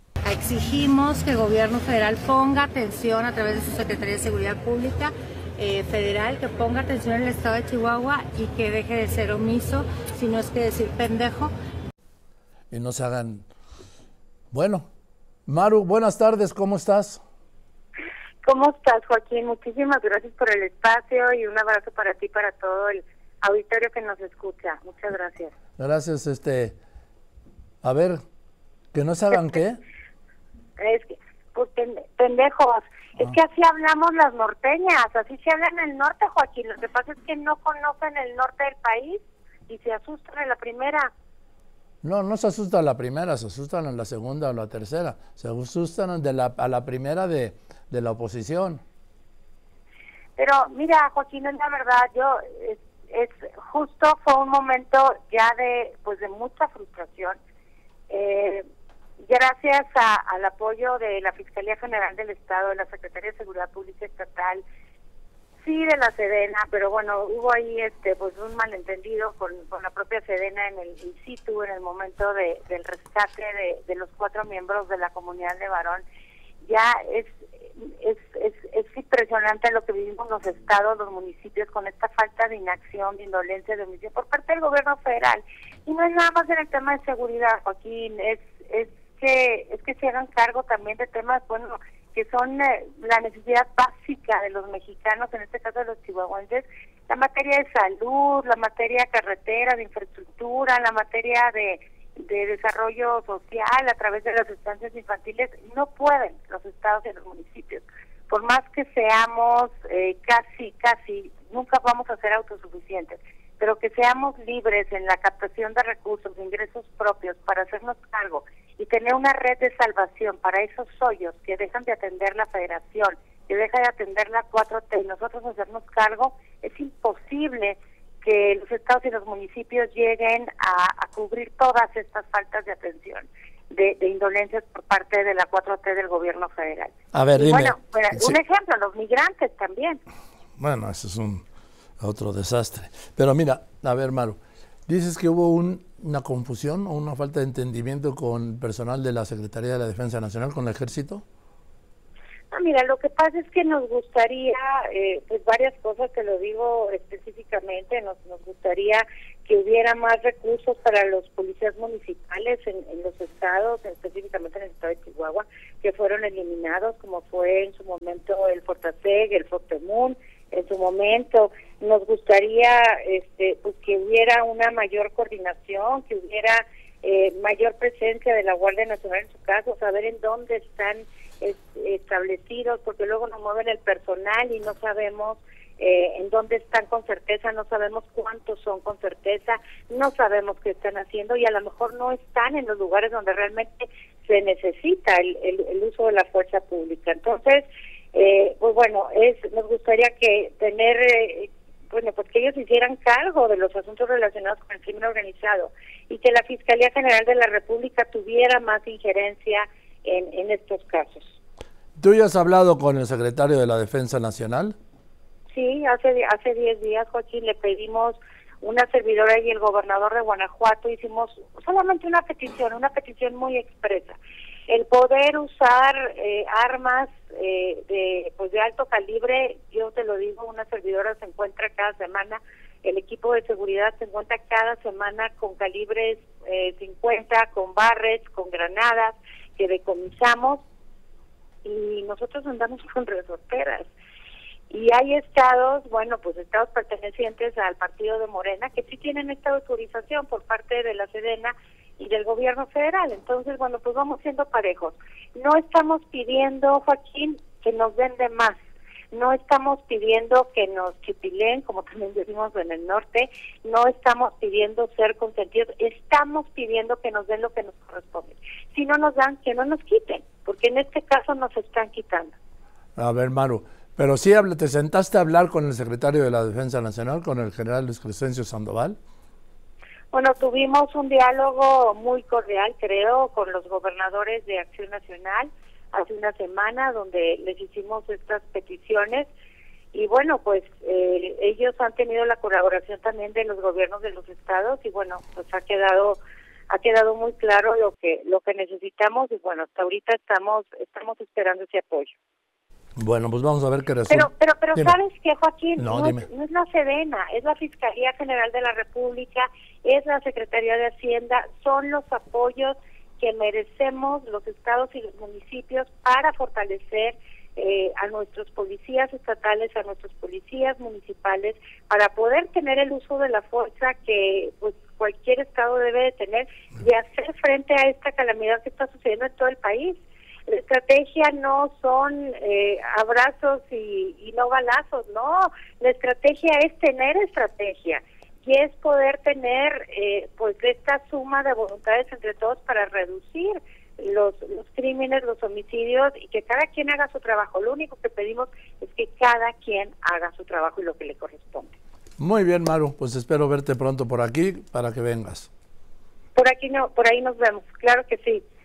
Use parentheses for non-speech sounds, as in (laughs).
Exigimos que el gobierno federal ponga atención a través de su Secretaría de Seguridad Pública eh, federal, que ponga atención en el estado de Chihuahua y que deje de ser omiso, si no es que decir pendejo. Y no se hagan... Bueno, Maru, buenas tardes, ¿cómo estás? ¿Cómo estás, Joaquín? Muchísimas gracias por el espacio y un abrazo para ti, para todo el auditorio que nos escucha. Muchas gracias. Gracias, este... A ver, ¿que no se hagan qué? Es que, pues pendejos, es ah. que así hablamos las norteñas, así se habla en el norte, Joaquín. Lo que pasa es que no conocen el norte del país y se asustan en la primera. No, no se asustan la primera, se asustan en la segunda o la tercera. Se asustan de la, a la primera de, de la oposición. Pero mira, Joaquín, es la verdad, yo es, es, justo fue un momento ya de pues de mucha frustración. Gracias al apoyo de la Fiscalía General del Estado, de la Secretaría de Seguridad Pública Estatal, sí de la Sedena, pero bueno, hubo ahí este pues un malentendido con, con la propia Sedena en el in situ en el momento de, del rescate de, de los cuatro miembros de la comunidad de Varón. Ya es, es, es, es impresionante lo que vivimos los estados, los municipios con esta falta de inacción, de indolencia, de omisión por parte del gobierno federal. Y no es nada más en el tema de seguridad, Joaquín, es, es que es que se hagan cargo también de temas bueno que son eh, la necesidad básica de los mexicanos en este caso de los chihuahuenses la materia de salud la materia carretera de infraestructura la materia de, de desarrollo social a través de las estancias infantiles no pueden los estados y los municipios. Por más que seamos eh, casi casi nunca vamos a ser autosuficientes pero que seamos libres en la captación de recursos, de ingresos propios para hacernos cargo tener una red de salvación para esos hoyos que dejan de atender la federación, que deja de atender la 4T y nosotros hacernos cargo, es imposible que los estados y los municipios lleguen a, cubrir todas estas faltas de atención. De, indolencias por parte de la 4T del gobierno federal. A ver, dime. Bueno, un ejemplo, los migrantes también. Bueno, eso es un otro desastre. Pero mira, a ver, Maru, dices que hubo una confusión o una falta de entendimiento con personal de la Secretaría de la Defensa Nacional, con el Ejército. No, mira, lo que pasa es que nos gustaría, eh, pues varias cosas, te lo digo específicamente, nos, nos gustaría que hubiera más recursos para los policías municipales en, en los estados, específicamente en el estado de Chihuahua, que fueron eliminados, como fue en su momento el Fortaseg, el Fortemún, en su momento. Nos gustaría este, pues, que hubiera una mayor coordinación, que hubiera eh, mayor presencia de la Guardia Nacional en su caso, saber en dónde están establecidos, porque luego nos mueven el personal y no sabemos eh, en dónde están con certeza, no sabemos cuántos son con certeza, no sabemos qué están haciendo y a lo mejor no están en los lugares donde realmente se necesita el, el uso de la fuerza pública. Entonces, eh, pues bueno, es nos gustaría que tener, eh, bueno, pues que ellos hicieran cargo de los asuntos relacionados con el crimen organizado y que la Fiscalía General de la República tuviera más injerencia en, en estos casos. ¿Tú ya has hablado con el secretario de la Defensa Nacional? Sí, hace hace 10 días, Joaquín, le pedimos una servidora y el gobernador de Guanajuato hicimos solamente una petición, una petición muy expresa el poder usar eh, armas eh, de pues de alto calibre yo te lo digo una servidora se encuentra cada semana el equipo de seguridad se encuentra cada semana con calibres eh, 50 con barres con granadas que decomisamos y nosotros andamos con resorteras. Y hay estados, bueno, pues estados pertenecientes al partido de Morena que sí tienen esta autorización por parte de la Sedena y del gobierno federal. Entonces, bueno, pues vamos siendo parejos. No estamos pidiendo, Joaquín, que nos den de más. No estamos pidiendo que nos chipilen, como (laughs) también decimos en el norte. No estamos pidiendo ser consentidos. Estamos pidiendo que nos den lo que nos corresponde. Si no nos dan, que no nos quiten, porque en este caso nos están quitando. A ver, Maru, pero sí te sentaste a hablar con el secretario de la Defensa Nacional, con el general Luis Crescencio Sandoval. Bueno, tuvimos un diálogo muy cordial, creo, con los gobernadores de Acción Nacional hace una semana, donde les hicimos estas peticiones y bueno, pues eh, ellos han tenido la colaboración también de los gobiernos de los estados y bueno, pues ha quedado ha quedado muy claro lo que lo que necesitamos y bueno, hasta ahorita estamos estamos esperando ese apoyo. Bueno, pues vamos a ver qué resulta. Pero, pero, pero ¿sabes qué, Joaquín? No, no, es la Sedena, es la Fiscalía General de la República, es la Secretaría de Hacienda, son los apoyos que merecemos los estados y los municipios para fortalecer eh, a nuestros policías estatales, a nuestros policías municipales, para poder tener el uso de la fuerza que pues cualquier estado debe de tener y hacer frente a esta calamidad que está sucediendo en todo el país. La estrategia no son eh, abrazos y, y no balazos, no. La estrategia es tener estrategia es poder tener eh, pues esta suma de voluntades entre todos para reducir los, los crímenes, los homicidios y que cada quien haga su trabajo. Lo único que pedimos es que cada quien haga su trabajo y lo que le corresponde. Muy bien, Maru, pues espero verte pronto por aquí para que vengas. Por aquí no, por ahí nos vemos, claro que sí.